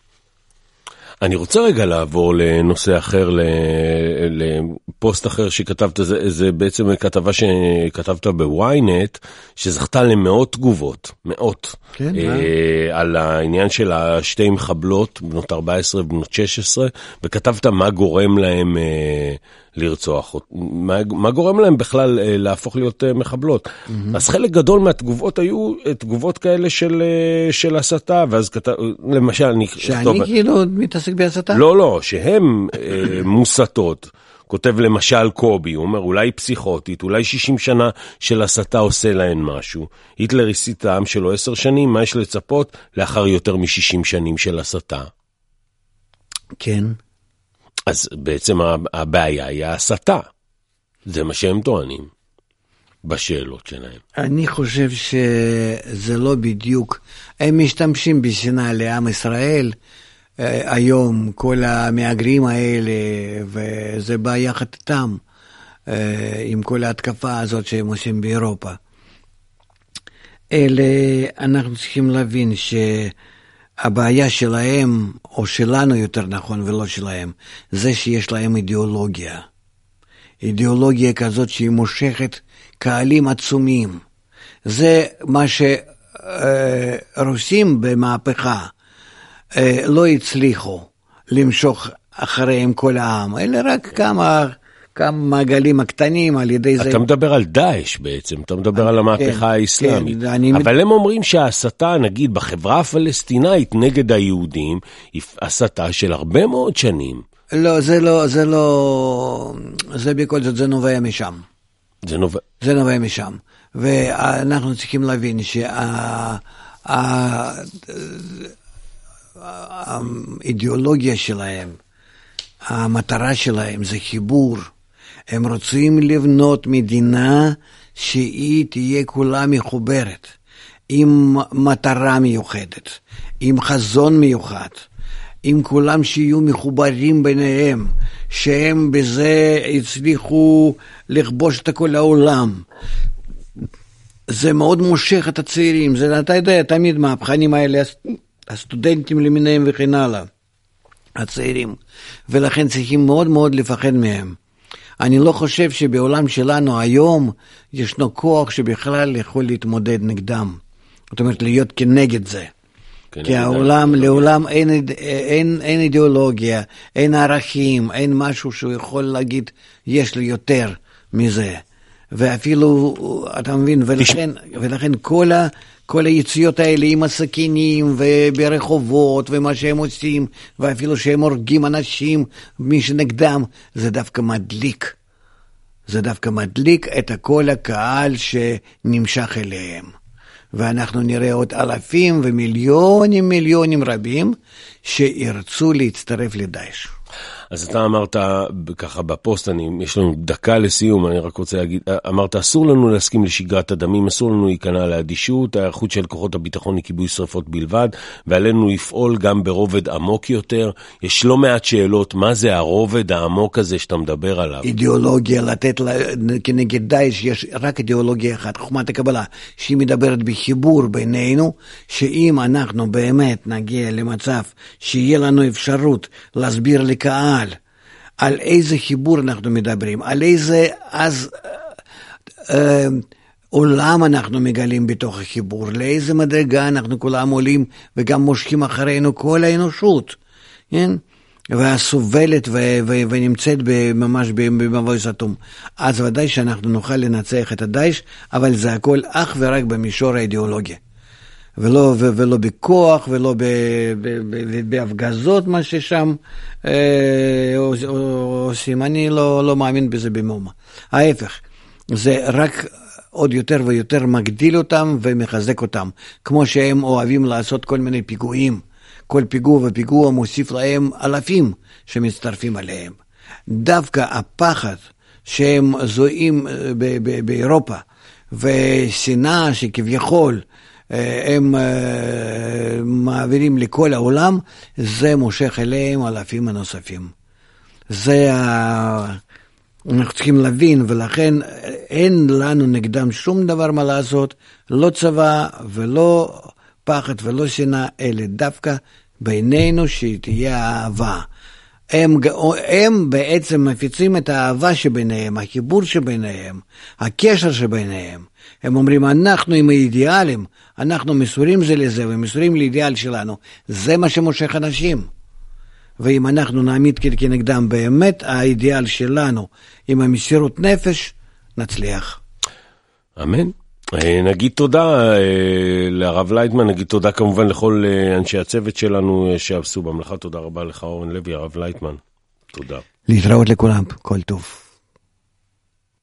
אני רוצה רגע לעבור לנושא אחר, לפוסט אחר שכתבת, זה, זה בעצם כתבה שכתבת בוויינט, שזכתה למאות תגובות, מאות, כן, אה, על העניין של השתי מחבלות, בנות 14 ובנות 16, וכתבת מה גורם להם אה, לרצוח, מה, מה גורם להם בכלל אה, להפוך להיות אה, מחבלות. Mm-hmm. אז חלק גדול מהתגובות היו אה, תגובות כאלה של, של הסתה, ואז כתב, למשל, אני... שאני טוב, כאילו מתעסק בהסתה? לא, לא, שהן מוסתות. כותב למשל קובי, הוא אומר אולי פסיכוטית, אולי 60 שנה של הסתה עושה להן משהו. היטלר הסית העם שלו 10 שנים, מה יש לצפות לאחר יותר מ-60 שנים של הסתה? כן. אז בעצם הבעיה היא ההסתה. זה מה שהם טוענים בשאלות שלהם. אני חושב שזה לא בדיוק, הם משתמשים בשנאה לעם ישראל. אה, היום כל המהגרים האלה, וזה בא יחד איתם, עם כל ההתקפה הזאת שהם עושים באירופה. אלה, אנחנו צריכים להבין שהבעיה שלהם, או שלנו יותר נכון ולא שלהם, זה שיש להם אידיאולוגיה. אידיאולוגיה כזאת שהיא מושכת קהלים עצומים. זה מה שרוסים במהפכה אה, לא הצליחו למשוך אחריהם כל העם, אלא רק כמה כמה מעגלים הקטנים על ידי זה. אתה מדבר על דאעש בעצם, אתה מדבר על המהפכה כן, האסלאמית. כן, אני... אבל הם אומרים שההסתה, נגיד, בחברה הפלסטינאית נגד היהודים, היא הסתה של הרבה מאוד שנים. לא, זה לא, זה לא, זה בכל זאת, זה נובע משם. זה נובע? זה נובע משם. ואנחנו צריכים להבין שהאידיאולוגיה שלהם, המטרה שלהם זה חיבור. הם רוצים לבנות מדינה שהיא תהיה כולה מחוברת, עם מטרה מיוחדת, עם חזון מיוחד, עם כולם שיהיו מחוברים ביניהם, שהם בזה הצליחו לכבוש את כל העולם. זה מאוד מושך את הצעירים, זה, אתה יודע, תמיד מהפכנים האלה, הסטודנטים למיניהם וכן הלאה, הצעירים, ולכן צריכים מאוד מאוד לפחד מהם. אני לא חושב שבעולם שלנו היום ישנו כוח שבכלל יכול להתמודד נגדם. זאת אומרת, להיות כנגד זה. כי העולם, לעולם אין, אין, אין אידיאולוגיה, אין ערכים, אין משהו שהוא יכול להגיד, יש לי יותר מזה. ואפילו, אתה מבין, ולכן, ולכן כל, ה, כל היציאות האלה עם הסכינים וברחובות ומה שהם עושים, ואפילו שהם הורגים אנשים, מי שנגדם, זה דווקא מדליק. זה דווקא מדליק את כל הקהל שנמשך אליהם. ואנחנו נראה עוד אלפים ומיליונים מיליונים רבים שירצו להצטרף לדאעש. אז אתה אמרת ככה בפוסט, אני, יש לנו דקה לסיום, אני רק רוצה להגיד, אמרת אסור לנו להסכים לשגרת הדמים, אסור לנו להיכנע לאדישות, ההיערכות של כוחות הביטחון לכיבוי שרפות בלבד, ועלינו לפעול גם ברובד עמוק יותר. יש לא מעט שאלות, מה זה הרובד העמוק הזה שאתה מדבר עליו? אידיאולוגיה, לתת לה, כנגד דאעש, יש רק אידיאולוגיה אחת, חוכמת הקבלה, שהיא מדברת בחיבור בינינו, שאם אנחנו באמת נגיע למצב שיהיה לנו אפשרות להסביר לקהל, על איזה חיבור אנחנו מדברים, על איזה אז אה, עולם אנחנו מגלים בתוך החיבור, לאיזה מדרגה אנחנו כולם עולים וגם מושכים אחרינו כל האנושות, כן? והסובלת ו- ו- ונמצאת ממש במבוי סתום. אז ודאי שאנחנו נוכל לנצח את הדאעש, אבל זה הכל אך ורק במישור האידיאולוגי. ולא, ו, ולא בכוח ולא ב, ב, ב, בהפגזות, מה ששם אה, עושים. אני לא, לא מאמין בזה במאומה. ההפך, זה רק עוד יותר ויותר מגדיל אותם ומחזק אותם, כמו שהם אוהבים לעשות כל מיני פיגועים. כל פיגוע ופיגוע מוסיף להם אלפים שמצטרפים עליהם. דווקא הפחד שהם זוהים אה, באירופה, ושנאה שכביכול אה, הם אה, מעבירים לכל העולם, זה מושך אליהם אלפים הנוספים. זה ה... אנחנו צריכים להבין, ולכן אין לנו נגדם שום דבר מה לעשות, לא צבא ולא פחד ולא שנאה, אלא דווקא בינינו שתהיה אהבה. הם, הם בעצם מפיצים את האהבה שביניהם, החיבור שביניהם, הקשר שביניהם. הם אומרים, אנחנו עם האידיאלים, אנחנו מסורים זה לזה ומסורים לאידיאל שלנו. זה מה שמושך אנשים. ואם אנחנו נעמיד כנגדם באמת האידיאל שלנו עם המסירות נפש, נצליח. אמן. אה, נגיד תודה אה, לרב לייטמן, נגיד תודה כמובן לכל אה, אנשי הצוות שלנו שעשו במלאכה. תודה רבה לך אורן לוי, הרב לייטמן. תודה. להתראות לכולם, כל טוב.